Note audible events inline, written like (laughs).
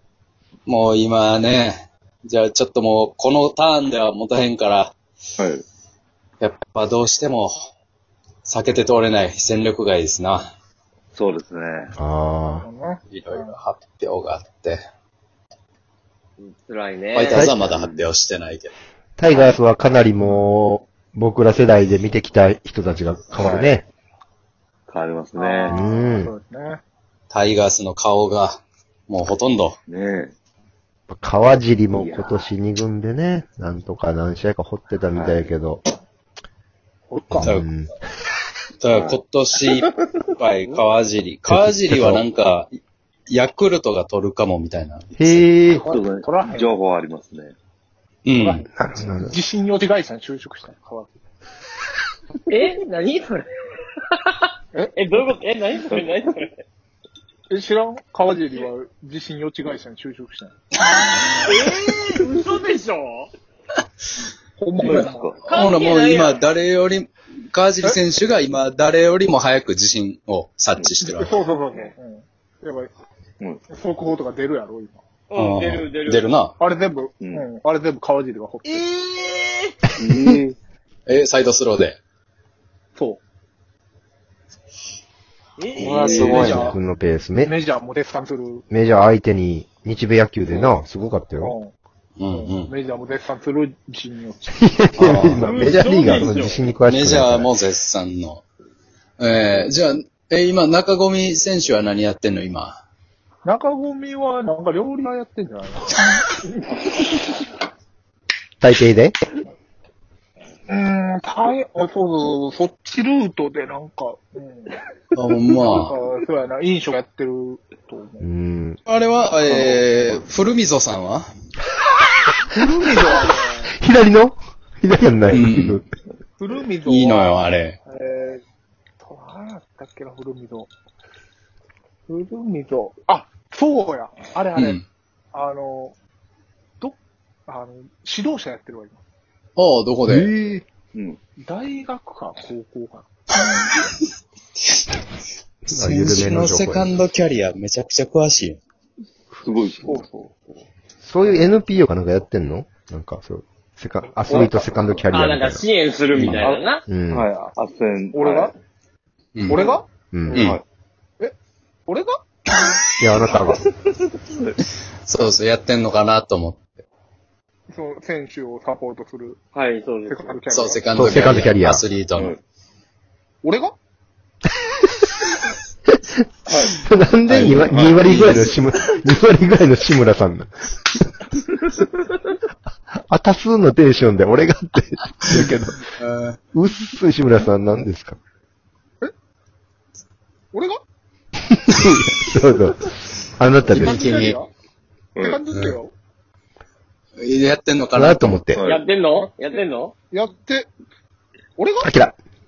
もう今ね、じゃあちょっともうこのターンでは持たへんから、はい。やっぱどうしても避けて通れない戦力外ですな。そうですね。ああ。いろいろ発表があって。辛いファイターね。ズはまだ発表してないけど。タイガースはかなりもう、僕ら世代で見てきた人たちが変わるね。変わりますあね。うんーそうですね。タイガースの顔がもうほとんど、ね川尻も今年2軍でね、なんとか何試合か掘ってたみたいやけど。おっか。うん。だから今年いっぱい川尻。 (laughs) 川尻はなんか、ヤクルトが取るかもみたいな。へえ。ちょっ取らへとね、ん情報ありますね。うん。なるほどなるほど。地震予知会社に就職したの、川崎え何それえ (laughs) え、どういうことえ、何それ何それえ、知らん川尻は地震予知会社に就職したの。えー、嘘でしょほんまそうでやすなか。。ほらもう今関誰より、川尻選手が今誰よりも早く地震を察知してるわけ。そうそうそうそう。うん。やっぱうん。り、速報とか出るやろ、今。 (laughs) うん出る出る。出る。な。あれ全部、ううんん、あれ全部川尻が掘っえてる。ーええ、サイドスローで。そえうわすごいなメジャ君のペース。メー、メジャーも絶賛する。メジャー相手に、日米野球でな、すごかったよ。うんううんん。メジャーも絶賛する自信を。 (laughs) 今、メジャーリーガーの自信に詳しくないメジャーも絶賛の。えー、じゃあ、えー今、中込選手は何やってんの今。中込はなんか料理屋やってんじゃないの大抵でうーん、大変、あそうそうそう、そっちルートでなんか、うん、なんあ、か、ほんま。そうやな、飲食やってると思うう。ん。あれは、えー、古溝さんは古溝はね、左の左やんない。うん古溝はいいのよ、あれ。えーっと、何やったっけな、古溝。古溝。あ、そうや。あれあうれ。ん。あの、ど、あの、指導者やってるわ、今。おうどこえでーうん。大学か、高校か。選手のセカンドキャリアめちゃくちゃ詳しいよ。 (laughs) すごいですそねう。そう。 (laughs) そういう NPO かなんかやってんのなんか、そう。セカン、アスリートセカンドキャリアあ、みたないんなか。支援するみたいなな。うん。はい、あっせん。俺がはいうん俺がうん。うんいはい俺がや、あなたが。そうそう、やってんのかなと思って。その選手をサポートするはい、そうでセす。カンドキャリア。そう、セカンドキャリア。そうセカンドキャリアアスリートの。俺がなんで2は割い二割ぐらいの志村、2割ぐらいの志村さんなの (laughs) あ、多数のテンションで俺がって言うけど、うんうっすい志村さんなんですか俺がそうそう。あなたでセカ今す。ンドキャリアうんセカンドキャリア、やってんのかかななとと思思っって。はいやってんのやってんのやって、俺があきら。